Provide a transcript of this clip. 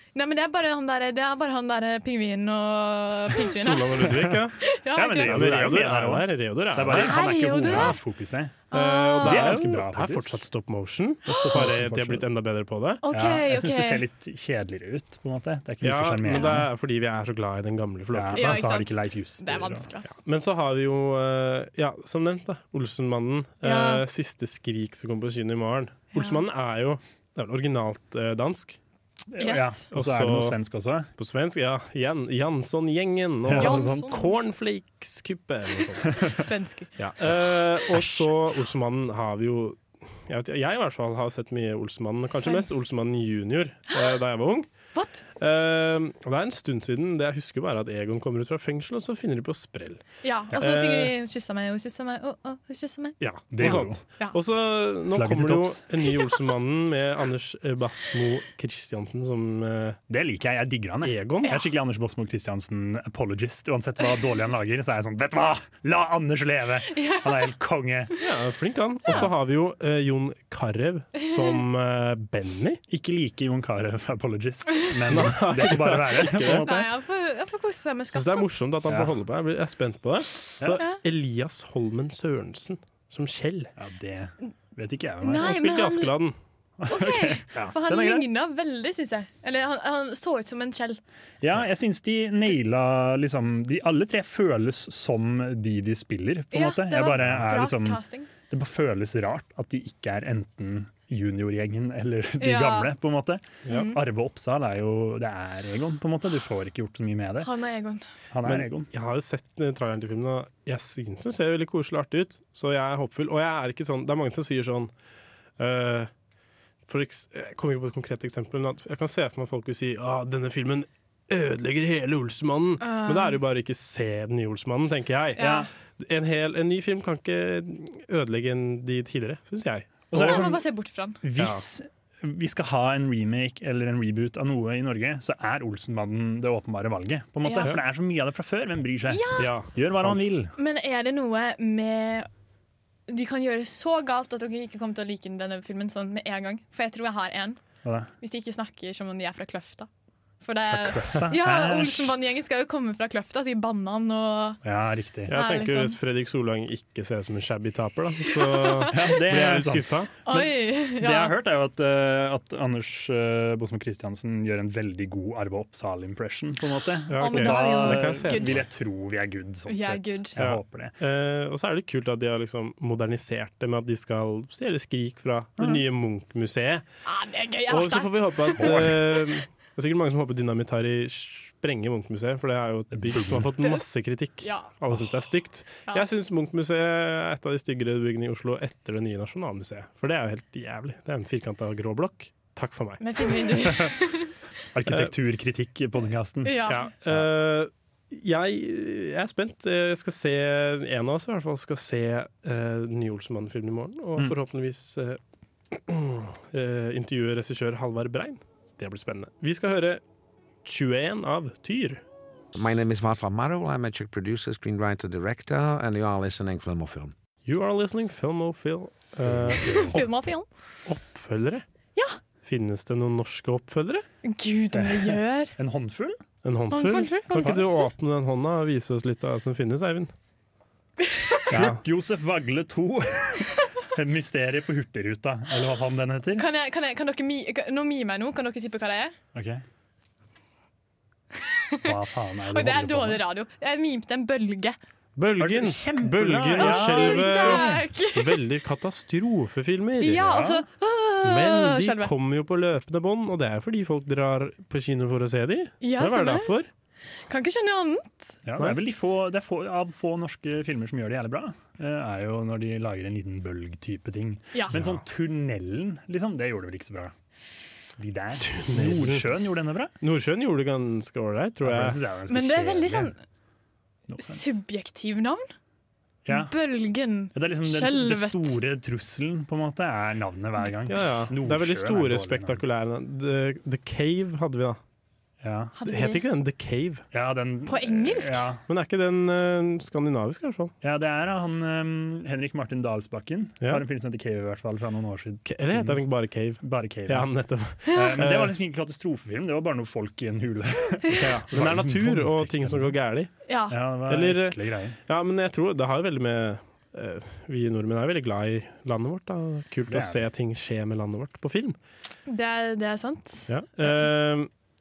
Nei, men det er bare han der, det er bare han der eh, pingvinen og pingvinet. Solan og Ludvig, ja. Ja, Ja, men det er Reodor er jo med der også. der. Reodor er Det er bare, han er ikke Reodor? hovedfokuset. Eh, og De det er er, ganske bra, det er faktisk. fortsatt stop motion. Bare de har blitt enda bedre på det. Ok, ja, jeg syns ok. det ser litt kjedeligere ut, på en måte. Det er ikke Ja, like men sjarmerende. det er fordi vi er så glad i den gamle Ja, flåklypa. men Ja, så ikke har de sant. ikke Leif Juster Det er vanskelig, ass. Men så har vi jo, eh, ja, som nevnt, da, Olsenmannen. Ja. eh, Siste skrik som kommer på kino i morgen. Olsenmannen er jo det er vel originalt eh, dansk. Yes. Ja, og så er det noe svensk også. På svensk, ja. Jan, Jansson-gjengen og Ja, noe sånt. Cornflakes-kuppe eller noe sånt. Svensker. Ja. Eh, og så Olsenmannen har vi jo jeg, vet, ikke, jeg i hvert fall har sett mye Olsenmannen, kanskje Selv. mest Olsenmannen junior eh, da jeg var ung. Eh, og det er en stund siden. Det jeg husker bare at Egon kommer ut fra fengsel, og så finner de på sprell. Ja, og så Eh, synger de 'kyssa meg, og kyssa meg, å, å, kyssa meg'. ja, Det noe gjorde sånt. hun. Ja. Og så nå Flagget kommer til det jo topps. en ny Olsenmannen med Anders eh, Basmo Christiansen som eh, Det liker jeg. Jeg digger han. Jeg, Egon. jeg er skikkelig Anders Båsmo Christiansen apologist. Uansett hva dårlig han lager, så er jeg sånn Vet du hva! La Anders leve! Han er helt konge. Ja, flink han. Og så har vi jo eh, Jon Carew som eh, Benny. Ikke like Jon Carew apologist, men det får bare være. Ikke På det. en måte. Nei, han får, han får kose seg Jeg med syns det er skatten. morsomt at han Ja. får holde på. Jeg blir- jeg er spent på det. Så Ja. Elias Holmen Sørensen som Kjell. Ja, det vet ikke jeg hvem er. Nei, Han men spilte i han- Askeladden. For han ligna veldig, syns jeg. Eller han, han så ut som en Kjell. Ja, jeg syns de naila liksom de, Alle tre føles som de de spiller, på en Ja, måte. det Jeg var bare er bra liksom casting. Det bare føles rart at de ikke er enten juniorgjengen eller de Ja. gamle, på en måte. Ja. Arve Oppsal er jo Det er Egon, på en måte. Du får ikke gjort så mye med det. Han er Egon. Han er Men Egon. jeg har jo sett eh, traileren til filmen, og jeg syns den ser veldig koselig og artig ut. Så jeg er håpefull. Og jeg er ikke sånn, det er mange som sier sånn eh, for eks Jeg kommer ikke på et konkret eksempel, men at jeg kan se for meg at folk vil si at denne filmen ødelegger hele Olsemannen. Ah. Men da er det jo bare ikke se den nye Olsemannen, tenker jeg. Ja. En, hel, en ny film kan ikke ødelegge en, de tidligere, syns jeg. Og så er det Jeg må sånn- bare se bort fra han. Hvis vi skal ha en remake eller en reboot av noe i Norge, så er Olsenbanden det åpenbare valget. På en måte. Ja. For det er så mye av det fra før. Hvem bryr seg? sånn, Ja. Ja, Gjør hva han vil. Men er det noe med De kan gjøre så galt at dere ikke kommer til å like denne filmen sånn med en gang. For jeg tror jeg har en. Hva da? Hvis de ikke snakker som om de er fra Kløfta. For det er, Fra Kløfta? Ja, Æsj. Olsenbandgjengen skal jo komme fra Kløfta, så de banner han og Ja, Jeg riktig. tenker Ja, liksom. Hvis Fredrik Solvang ikke ser ut som en shabby taper, da, så Ja, det blir er jeg litt sant. skuffa. Oi! Det jeg ja. har hørt, er jo at, eh, at Anders uh, Bosmo Christiansen gjør en veldig god Arve Oppsal-impression, på en måte. Ja, ok. Så Det kan jeg se da for meg. vil jeg tro vi er good, sånn Vi er sett. good. Jeg Ja. håper det. Eh, og så er det kult at de har liksom modernisert det med at de skal stjele Skrik fra det nye Munch-museet. Ah, det er gøy! Jeg har Og vært så der. får vi håpe at eh, Det er sikkert mange som håper Dynamitari sprenger Munch-museet, for det er jo et bygg som har fått masse kritikk. Ja. Alle syns det er stygt. Ja. Jeg syns Munch-museet er et av de styggere byggene i Oslo etter det nye Nasjonalmuseet. For det er jo helt jævlig. Det er en firkanta grå blokk. Takk for meg. Med fine vinduer. Arkitekturkritikk i podkasten. Ja. Eh, jeg, jeg er spent. Jeg skal se En av oss i hvert fall skal se uh, nye Olsenmannen-filmen i morgen. Og Mm. forhåpentligvis eh, uh, intervjue regissør Halvard Brein. Det blir spennende. Vi skal høre 21 av Tyr. My name is Václav Marou. I'm a Czech producer, screenwriter, director, and you are listening film or film. You are listening Filmofil. Uh, Film og film. oppfølgere? Ja. Finnes det noen norske oppfølgere? Gud, om det gjør. En håndfull? En håndfull? Håndfull, Kan ikke du håndfull. åpne den hånda og vise oss litt av hva som finnes, Eivind? Ja. Josef Vagle 2. Mysteriet på Hurtigruta, eller hva faen den heter. Kan, jeg, kan, jeg, kan dere mi, kan, nå gi meg noe? Kan dere tippe hva det er? Ok. Hva faen er Oi, det det er du holder på med? dårlig radio. Jeg mimte en bølge. Bølgen! Bølgen Å, i tusen skjelvet. Veldig katastrofefilmer. Ja, altså åh, Men de skjelver. kommer jo på løpende bånd, og det er jo fordi folk drar på kino for å se de. Ja, det var stemmer det. derfor. Kan ikke skjønne annet. Ja, det er vel de få, det er få, av få norske filmer som gjør det jævlig bra, eh, er jo når de lager en liten bølg-type ting. Ja. Men sånn Tunnelen, liksom, det gjorde vel ikke så bra. De der. Tunnelen. Nordsjøen gjorde denne bra. Nordsjøen gjorde det ganske ålreit, tror Ja, for det synes jeg. jeg var ganske Men det er veldig kjedelig. sånn subjektiv navn. Ja. Bølgen. Ja, Det er liksom den, det Skjelvet. store trusselen, på en måte, er navnet hver gang. Ja, ja. Det er veldig store, spektakulære The, The Cave hadde vi, da. Hadde Het vi? ikke den The Cave? På engelsk? Ja. Men er ikke den eh, skandinavisk, i hvert fall? Ja, det er han eh, Henrik Martin Dalsbakken. Ja. Har en film som heter Cave, i hvert fall, fra noen år siden. Eller heter den ikke bare Cave? Bare Cave. Ja, nettopp. Eh, Men det var liksom ikke en katastrofefilm, det var bare noen folk i en hule. ja. Den er natur og ting som går sånn. gærent. Ja. liksom. Ja, det var Eller, eh, ekle greier. ja, men jeg tror det har veldig med eh, Vi nordmenn er veldig glad i landet vårt. Da. Kult Det er å se ting skje med landet vårt på film. Det er, det er sant. Eh,